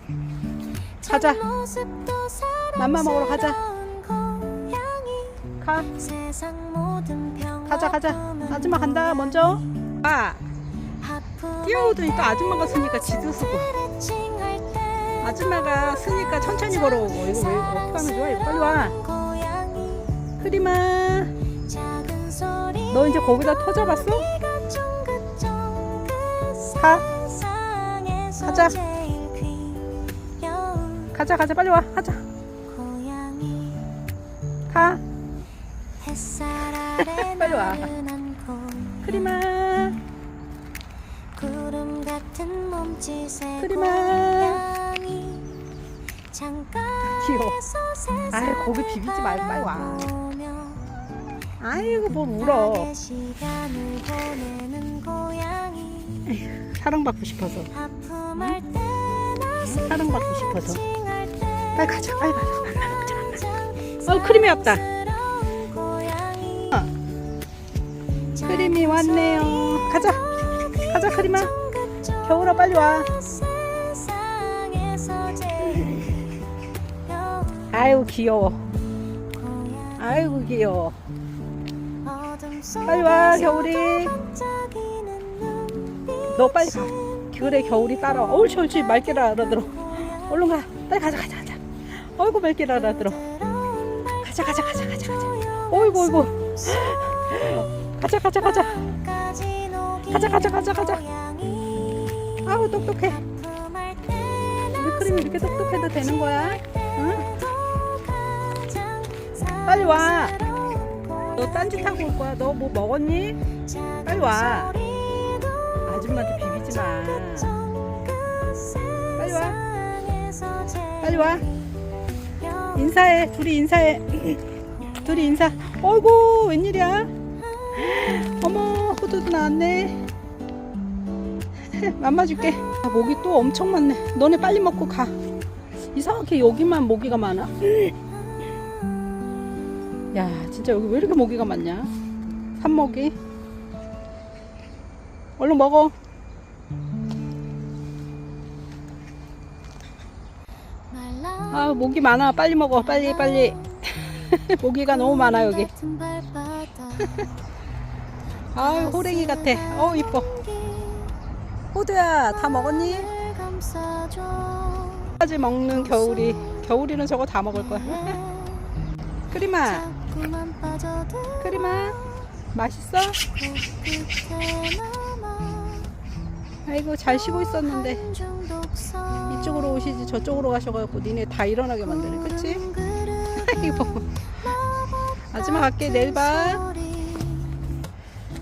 가자. 맘마 먹으러 가자. 가. 가자 가자. 아줌마 간다 먼저. 아 뛰어오더니 또 아줌마가 쓰니까 지도 쓰고. 아줌마가 쓰니까 천천히 걸어오고. 이거 왜 어떻게 하면 좋아? 이거 빨리 와 흐리마. 너 이제 거기다 터져봤어? 가 가자. 가자 가자. 빨리 와. 가자. 가 빨리 와. 흐리마. 흐리마. 귀여워. 아이 거기 비비지 말고 빨리 와 아이고 뭘 울어. 보내는 고양이. 사랑받고 싶어서. 사랑받고 싶어서. 빨리 가자 빨리 가자. 먹자 어 크림이 왔다. 고양이. 크림이 왔네요. 가자. 가자 크림아. 겨울아 빨리 와. 아이고 귀여워. 아이고 귀여워 빨리 와, 겨울이. 너 빨리 가. 그래 겨울이 따라와. 옳지 옳지 말귀를 알아들어 얼른 가. 빨리 가자 가자 가자. 어이구 말귀를 알아들어 가자 가자 가자 가자 가자. 어이구 어이구. 가자 가자 가자. 가자, 가자, 가자, 가자. 아우 똑똑해. 우리 크림이 이렇게 똑똑해도 되는 거야? 응? 빨리 와. 너 딴짓하고 올 거야. 너 뭐 먹었니? 빨리 와. 아줌마한테 비비지 마. 빨리 와. 빨리 와. 인사해. 둘이 인사해. 둘이 인사. 어이구 웬일이야? 어머 호두도 나왔네. 맘마 줄게. 아, 모기 또 엄청 많네. 너네 빨리 먹고 가. 이상하게 여기만 모기가 많아 야 진짜 여기 왜 이렇게 모기가 많냐? 산모기? 얼른 먹어. 아 모기 많아. 빨리 먹어. 빨리 빨리. 모기가 너무 많아 여기. 아유 호랭이 같아. 어 이뻐. 호두야 다 먹었니? 까지 먹는 겨울이. 겨울이는 저거 다 먹을 거야. 크리마 크리마 맛있어? 아이고 잘 쉬고 있었는데. 이쪽으로 오시지 저쪽으로 가셔가지고 니네 다 일어나게 만드네 그치? 아이고. 아줌마 갈게 내일 봐.